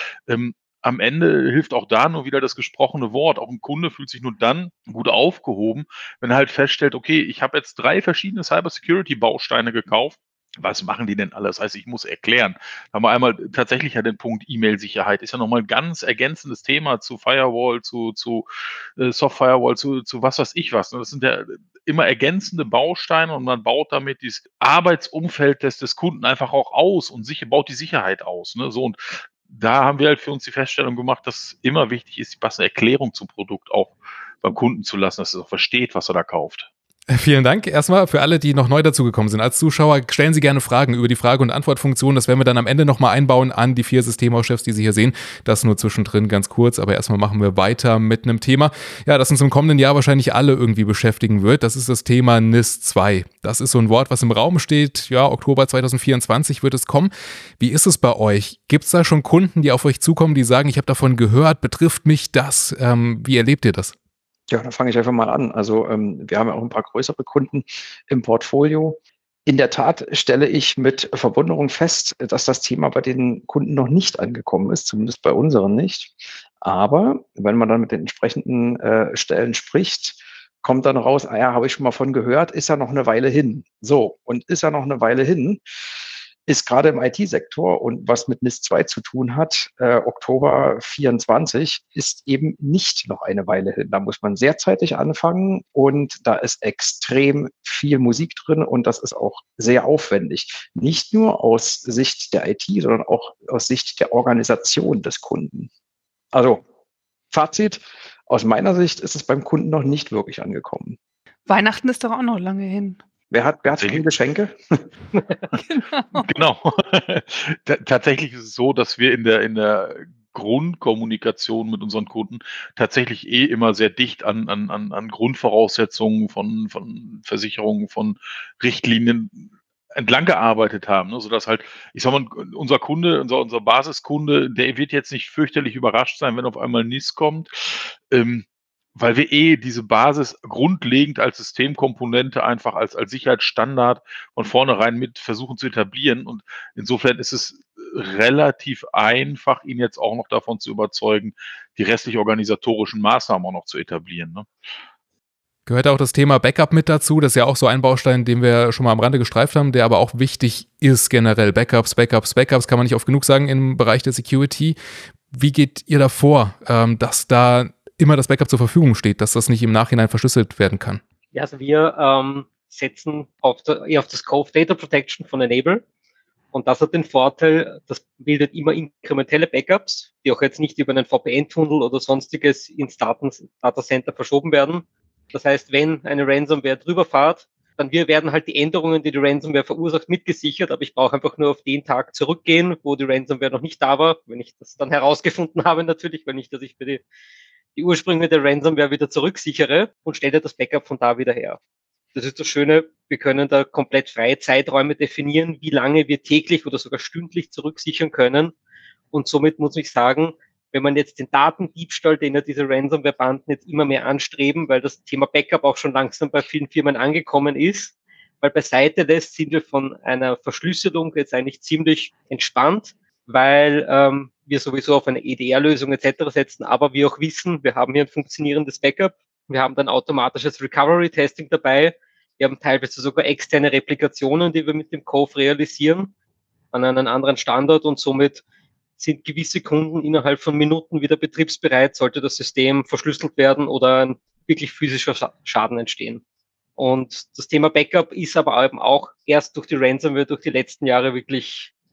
ähm, am Ende hilft auch da nur wieder das gesprochene Wort. Auch ein Kunde fühlt sich nur dann gut aufgehoben, wenn er halt feststellt, okay, ich habe jetzt drei verschiedene Cybersecurity-Bausteine gekauft. Was machen die denn alles? Das heißt, ich muss erklären. Da haben wir einmal tatsächlich ja den Punkt E-Mail-Sicherheit. Ist ja nochmal ein ganz ergänzendes Thema zu Firewall, zu, zu äh, Soft Firewall, zu, zu was weiß ich was. Das sind ja immer ergänzende Bausteine und man baut damit das Arbeitsumfeld des, des Kunden einfach auch aus und sicher, baut die Sicherheit aus. Ne? So und da haben wir halt für uns die Feststellung gemacht, dass immer wichtig ist, die passende Erklärung zum Produkt auch beim Kunden zu lassen, dass er auch versteht, was er da kauft. Vielen Dank erstmal für alle, die noch neu dazugekommen sind. Als Zuschauer stellen Sie gerne Fragen über die Frage- und Antwortfunktion. Das werden wir dann am Ende nochmal einbauen an die vier Systemhauschefs, die Sie hier sehen. Das nur zwischendrin ganz kurz, aber erstmal machen wir weiter mit einem Thema, ja, das uns im kommenden Jahr wahrscheinlich alle irgendwie beschäftigen wird. Das ist das Thema NIS 2. Das ist so ein Wort, was im Raum steht. Ja, Oktober 2024 wird es kommen. Wie ist es bei euch? Gibt es da schon Kunden, die auf euch zukommen, die sagen, ich habe davon gehört, betrifft mich das? Ähm, wie erlebt ihr das? Ja, dann fange ich einfach mal an. Also ähm, wir haben ja auch ein paar größere Kunden im Portfolio. In der Tat stelle ich mit Verwunderung fest, dass das Thema bei den Kunden noch nicht angekommen ist, zumindest bei unseren nicht. Aber wenn man dann mit den entsprechenden äh, Stellen spricht, kommt dann raus, ah ja, habe ich schon mal von gehört, ist ja noch eine Weile hin. So, und ist ja noch eine Weile hin, ist gerade im IT-Sektor und was mit NIS 2 zu tun hat, äh, Oktober 24, ist eben nicht noch eine Weile hin. Da muss man sehr zeitig anfangen und da ist extrem viel Musik drin und das ist auch sehr aufwendig. Nicht nur aus Sicht der IT, sondern auch aus Sicht der Organisation des Kunden. Also Fazit, aus meiner Sicht ist es beim Kunden noch nicht wirklich angekommen. Weihnachten ist doch auch noch lange hin. Wer hat, wer hat viele Geschenke? genau. genau. Tatsächlich ist es so, dass wir in der, in der Grundkommunikation mit unseren Kunden tatsächlich eh immer sehr dicht an, an, an, an Grundvoraussetzungen von, von Versicherungen, von Richtlinien entlang gearbeitet haben, ne, sodass halt, ich sag mal, unser Kunde, unser, unser Basiskunde, der wird jetzt nicht fürchterlich überrascht sein, wenn auf einmal NIS kommt. Ähm, weil wir eh diese Basis grundlegend als Systemkomponente einfach als, als Sicherheitsstandard von vornherein mit versuchen zu etablieren. Und insofern ist es relativ einfach, ihn jetzt auch noch davon zu überzeugen, die restlich organisatorischen Maßnahmen auch noch zu etablieren. Ne? Gehört auch das Thema Backup mit dazu? Das ist ja auch so ein Baustein, den wir schon mal am Rande gestreift haben, der aber auch wichtig ist generell. Backups, Backups, Backups kann man nicht oft genug sagen im Bereich der Security. Wie geht ihr davor, ähm, dass da immer das Backup zur Verfügung steht, dass das nicht im Nachhinein verschlüsselt werden kann? Ja, also wir ähm, setzen auf, der, auf das Cove Data Protection von Enable. Und das hat den Vorteil, das bildet immer inkrementelle Backups, die auch jetzt nicht über einen VPN-Tunnel oder sonstiges ins Daten, Datacenter verschoben werden. Das heißt, wenn eine Ransomware drüber fahrt, dann wir werden halt die Änderungen, die die Ransomware verursacht, mitgesichert, aber ich brauche einfach nur auf den Tag zurückgehen, wo die Ransomware noch nicht da war, wenn ich das dann herausgefunden habe natürlich, weil nicht, dass ich für die die Ursprünge der Ransomware wieder zurücksichere und stelle das Backup von da wieder her. Das ist das Schöne, wir können da komplett freie Zeiträume definieren, wie lange wir täglich oder sogar stündlich zurücksichern können. Und somit muss ich sagen, wenn man jetzt den Datendiebstahl, den ja diese Ransomware-Banden jetzt immer mehr anstreben, weil das Thema Backup auch schon langsam bei vielen Firmen angekommen ist, weil beiseite lässt, sind wir von einer Verschlüsselung jetzt eigentlich ziemlich entspannt. Weil ähm, wir sowieso auf eine EDR-Lösung etc. setzen, aber wir auch wissen, wir haben hier ein funktionierendes Backup, wir haben dann automatisches Recovery-Testing dabei, wir haben teilweise sogar externe Replikationen, die wir mit dem Cove realisieren an einen anderen Standort und somit sind gewisse Kunden innerhalb von Minuten wieder betriebsbereit, sollte das System verschlüsselt werden oder ein wirklich physischer Schaden entstehen. Und das Thema Backup ist aber eben auch erst durch die Ransomware, durch die letzten Jahre wirklich,